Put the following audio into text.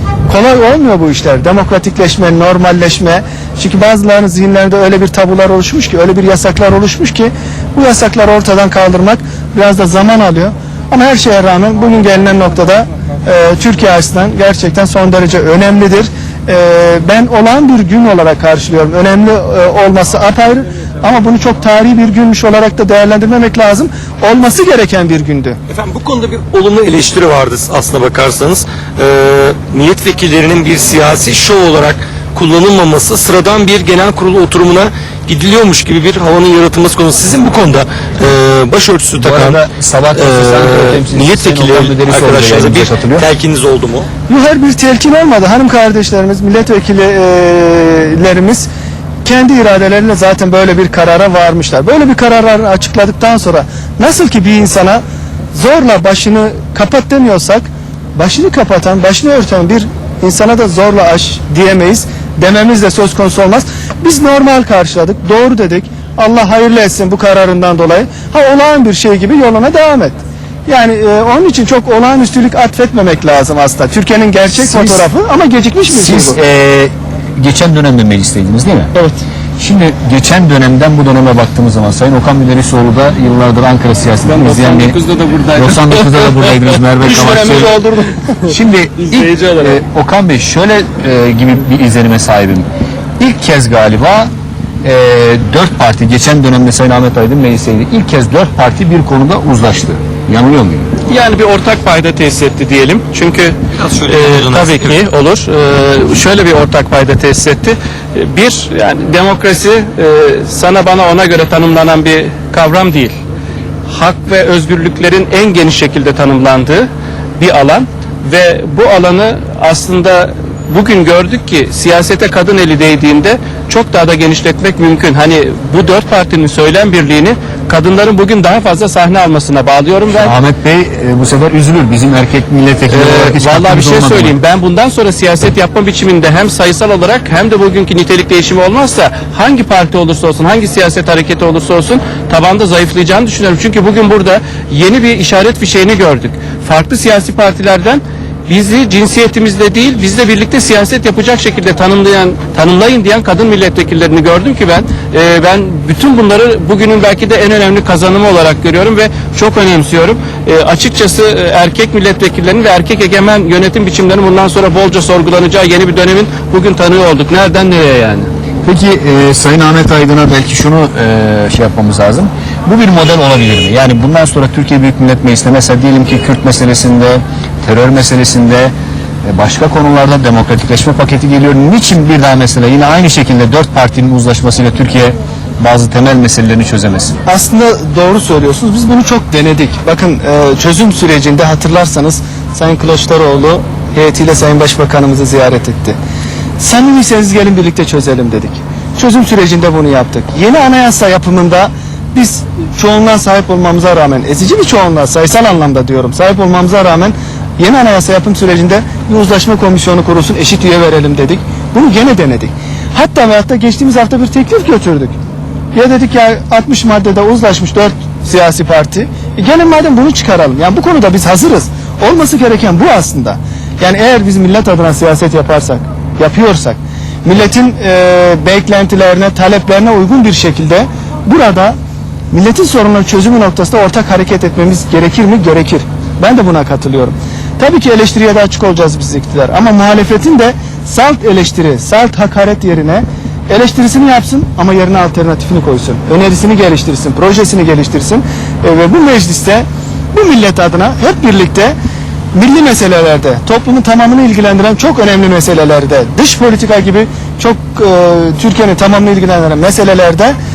Kolay olmuyor bu işler. Demokratikleşme, normalleşme. Çünkü bazılarının zihinlerinde öyle bir tabular oluşmuş ki, öyle bir yasaklar oluşmuş ki bu yasakları ortadan kaldırmak biraz da zaman alıyor. Ama her şeye rağmen bugün gelinen noktada e, Türkiye açısından gerçekten son derece önemlidir. E, ben olağan bir gün olarak karşılıyorum. Önemli e, olması apayrı ama bunu çok tarihi bir günmüş olarak da değerlendirmemek lazım. Olması gereken bir gündü. Efendim bu konuda bir olumlu eleştiri vardı aslına bakarsanız. Ee, milletvekillerinin bir siyasi şov olarak kullanılmaması sıradan bir genel kurulu oturumuna gidiliyormuş gibi bir havanın yaratılması konusu. Sizin bu konuda e, başörtüsü takan arada Sabah e, milletvekili arkadaşlarınıza bir telkiniz oldu mu? Bu her bir telkin olmadı. Hanım kardeşlerimiz, milletvekillerimiz kendi iradeleriyle zaten böyle bir karara varmışlar. Böyle bir kararları açıkladıktan sonra nasıl ki bir insana zorla başını kapat demiyorsak başını kapatan, başını örten bir insana da zorla aç diyemeyiz. Dememiz de söz konusu olmaz. Biz normal karşıladık, doğru dedik. Allah hayırlı etsin bu kararından dolayı. Ha olağan bir şey gibi yoluna devam et. Yani e, onun için çok olağanüstülük atfetmemek lazım aslında. Türkiye'nin gerçek Siz- fotoğrafı ama gecikmiş bir şey bu. e, geçen dönemde meclisteydiniz değil mi? Evet. Şimdi geçen dönemden bu döneme baktığımız zaman Sayın Okan Müderrisoğlu da yıllardır Ankara siyasetini izleyen bir... 99'da da buradaydım. 99'da da buradaydınız Merve Kavakçı. Şimdi ilk, e, Okan Bey şöyle e, gibi bir izlenime sahibim. İlk kez galiba e, dört parti, geçen dönemde Sayın Ahmet Aydın meclisteydi. İlk kez dört parti bir konuda uzlaştı. Yanılıyor muyum? Yani bir ortak payda tesis etti diyelim. Çünkü e, tabii ki olur. E, şöyle bir ortak payda tesis etti. E, bir yani demokrasi e, sana bana ona göre tanımlanan bir kavram değil. Hak ve özgürlüklerin en geniş şekilde tanımlandığı bir alan ve bu alanı aslında bugün gördük ki siyasete kadın eli değdiğinde çok daha da genişletmek mümkün. Hani bu dört partinin söylem birliğini kadınların bugün daha fazla sahne almasına bağlıyorum ben. Ahmet Bey e, bu sefer üzülür. Bizim erkek milletvekili olarak hiç Ee, vallahi bir şey olmadı mı? söyleyeyim. Ben bundan sonra siyaset yapma biçiminde hem sayısal olarak hem de bugünkü nitelik değişimi olmazsa hangi parti olursa olsun, hangi siyaset hareketi olursa olsun tabanda zayıflayacağını düşünüyorum. Çünkü bugün burada yeni bir işaret fişeğini gördük. Farklı siyasi partilerden bizi cinsiyetimizle değil bizle birlikte siyaset yapacak şekilde tanımlayan tanımlayın diyen kadın milletvekillerini gördüm ki ben e, ben bütün bunları bugünün belki de en önemli kazanımı olarak görüyorum ve çok önemsiyorum. E, açıkçası e, erkek milletvekillerinin ve erkek egemen yönetim biçimlerinin bundan sonra bolca sorgulanacağı yeni bir dönemin bugün tanığı olduk. Nereden nereye yani? Peki e, Sayın Ahmet Aydın'a belki şunu e, şey yapmamız lazım. Bu bir model olabilir mi? Yani bundan sonra Türkiye Büyük Millet Meclisi'nde mesela diyelim ki Kürt meselesinde, terör meselesinde, e, başka konularda demokratikleşme paketi geliyor. Niçin bir daha mesela yine aynı şekilde dört partinin uzlaşmasıyla Türkiye bazı temel meselelerini çözemesin? Aslında doğru söylüyorsunuz. Biz bunu çok denedik. Bakın e, çözüm sürecinde hatırlarsanız Sayın Kılıçdaroğlu heyetiyle Sayın Başbakanımızı ziyaret etti. Samimiyseniz gelin birlikte çözelim dedik. Çözüm sürecinde bunu yaptık. Yeni anayasa yapımında biz çoğunluğa sahip olmamıza rağmen, ezici bir çoğunluğa sayısal anlamda diyorum, sahip olmamıza rağmen yeni anayasa yapım sürecinde bir uzlaşma komisyonu kurulsun, eşit üye verelim dedik. Bunu gene denedik. Hatta ve hatta geçtiğimiz hafta bir teklif götürdük. Ya dedik ya 60 maddede uzlaşmış 4 siyasi parti. E gelin madem bunu çıkaralım. Yani bu konuda biz hazırız. Olması gereken bu aslında. Yani eğer biz millet adına siyaset yaparsak, yapıyorsak, milletin e, beklentilerine, taleplerine uygun bir şekilde burada milletin sorunları çözümü noktasında ortak hareket etmemiz gerekir mi? Gerekir. Ben de buna katılıyorum. Tabii ki eleştiriye de açık olacağız biz iktidar ama muhalefetin de salt eleştiri, salt hakaret yerine eleştirisini yapsın ama yerine alternatifini koysun. Önerisini geliştirsin, projesini geliştirsin E, ve bu mecliste bu millet adına hep birlikte milli meselelerde, toplumun tamamını ilgilendiren çok önemli meselelerde, dış politika gibi çok e, Türkiye'nin tamamını ilgilendiren meselelerde